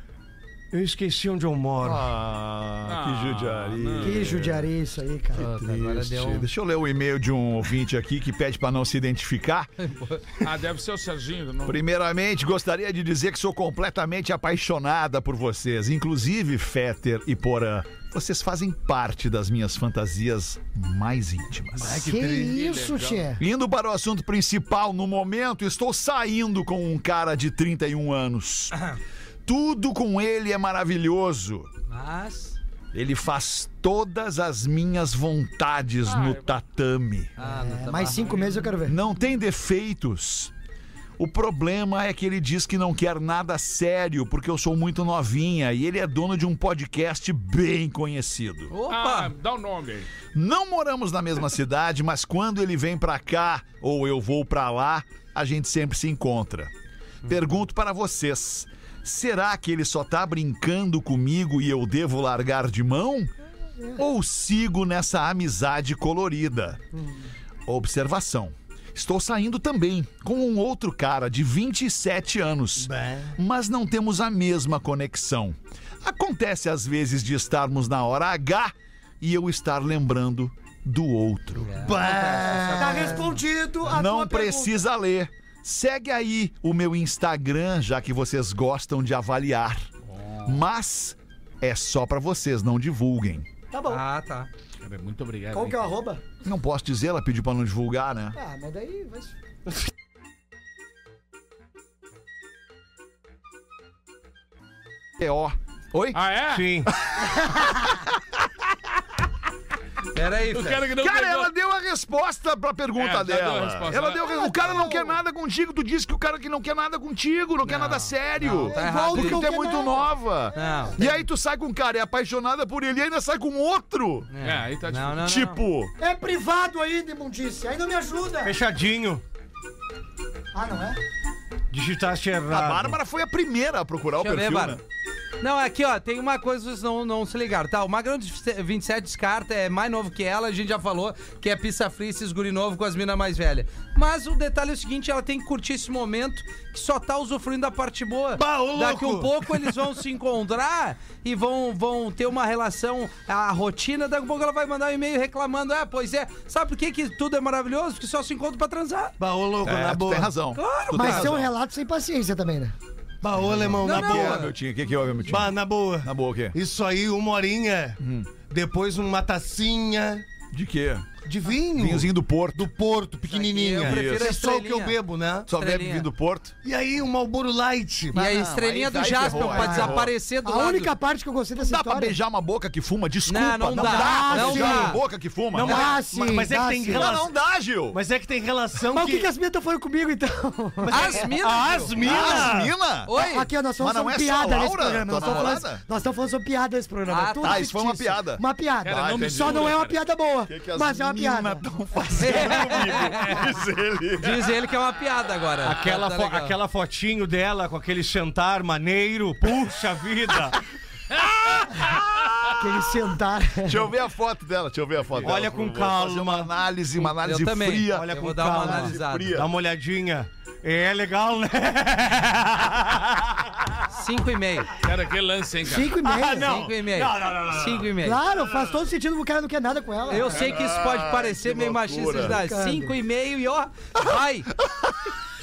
Eu esqueci onde eu moro. Ah, que judiaria. Que judiaria isso aí, cara. Agora deu um... Deixa eu ler o e-mail de um ouvinte aqui que pede pra não se identificar. Ah, deve ser o Serginho. Não... Primeiramente, gostaria de dizer que sou completamente apaixonada por vocês, inclusive Fetter e Porã. Vocês fazem parte das minhas fantasias mais íntimas. Que, isso, Tchê? Indo para o assunto principal, no momento estou saindo com um cara de 31 anos. Tudo com ele é maravilhoso. Mas... Ele faz todas as minhas vontades no tatame. Ah, não É, tá mais cinco meses eu quero ver. Não tem defeitos. O problema é que ele diz que não quer nada sério porque eu sou muito novinha e ele é dono de um podcast bem conhecido. Ah, Opa! dá o nome aí. Não moramos na mesma cidade, mas quando ele vem pra cá ou eu vou pra lá, a gente sempre se encontra. Pergunto para vocês: será que ele só tá brincando comigo e eu devo largar de mão? Ou sigo nessa amizade colorida? Observação. Estou saindo também com um outro cara de 27 anos, mas não temos a mesma conexão. Acontece às vezes de estarmos na hora H e eu estar lembrando do outro. Tá respondido a Não precisa ler. Segue aí o meu Instagram, já que vocês gostam de avaliar. Oh. Mas é só pra vocês, não divulguem. Tá bom. Ah, tá. Cara, muito obrigado. Qual hein, que é o cara. arroba? Não posso dizer, ela pediu pra não divulgar, né? Ah, mas daí vai... se- P.O. Oi? Ah, é? Sim. Pera aí, Tá O Fer. cara que não Cara, Então, pegou- ela deu a resposta pra pergunta É, já deu a dela. resposta. Ela deu, o cara Ah, não quer nada contigo, tu disse que o cara que não quer nada contigo, não, quer nada sério. tá errado. Porque Não tu é quer muito nada. nova. Não. E aí tu sai com um cara, é apaixonada por ele e ainda sai com outro. É, aí tá Não, não, não. Tipo, É privado ainda, imundice. Ainda me ajuda. Fechadinho. Ah, não é? Digitaste a errado. Bárbara foi a primeira a procurar Deixa o eu ver, perfil. Bárbara. né? Não, aqui, ó, tem uma coisa que vocês não, não se ligaram, tá? O Magrão de 27 descarta, é mais novo que ela, a gente já falou que é pizza fria esses guri novo com as minas mais velhas. Mas o detalhe é o seguinte, ela tem que curtir esse momento que só tá usufruindo da parte boa. Bah, ô, Daqui um louco! pouco eles vão se encontrar e vão, vão ter uma relação, a rotina, daqui a pouco ela vai mandar um e-mail reclamando, ah, pois é, sabe por que, que tudo é maravilhoso? Que só se encontra pra transar. Baú louco, É, na tu tem boa. razão. Claro, tu Mas tem ser um razão. relato sem paciência também, né? Baú, alemão, Não, na não. Ah, boa. meu tio, o que que houve, meu tio? Bah, na boa. Na tá boa, o quê? Isso aí, uma horinha. Depois uma tacinha De quê? de vinho. Vinhozinho do Porto. Do Porto, pequenininha. Isso aqui eu prefiro a é só o que eu estrelinha. bebo, né? Só bebe Estrelinha. vinho do Porto. E aí, um Malboro Light. E a não, estrelinha aí- do aí Jasper ferrou, pra aí desaparecer do A lado. única parte que eu gostei dessa Dá pra história... é- beijar uma boca que fuma? Desculpa, Não, não dá, pra não beijar dá. uma boca que fuma. Não, Não, Ah, mas- sim, mas é que dá tem sim. relação. não dá, Gil. Mas é que tem relação Mas o que... que, é que as minas foram comigo, então? As minas! As Ah, minas! mina. Oi! Aqui, ó, nós estamos Mas não falando é só piada a nesse Laura, tua programa. Nós estamos namorada? falando, nós estamos falando sobre piada nesse programa. Ah, é tudo tá, isso foi uma fictício. piada. Uma piada. Cara, não entendi. Só não é uma piada boa, que que as mas é uma mina piada. tão fazendo comigo? Diz ele. Diz ele que é uma piada agora. Aquela, Tá fo- legal. aquela fotinho dela com aquele chantar maneiro, puxa vida! Que eles sentaram. Deixa eu ver a foto dela, deixa eu ver a foto dela. Olha com Vou fazer uma calma. análise, uma análise Eu também. fria. Olha eu com vou dar uma calma. analisada. Fria. Dá uma olhadinha. É legal, né? 5 e meio. Cara, que lance, hein, cara. Cinco e meia. Ah, não. 5 e meio. Não, não, não, não, não. 5 e meio. Claro, faz todo sentido que o cara não quer nada com ela. Eu sei que isso pode parecer que meio loucura. machista. 5 e meio e ó, vai.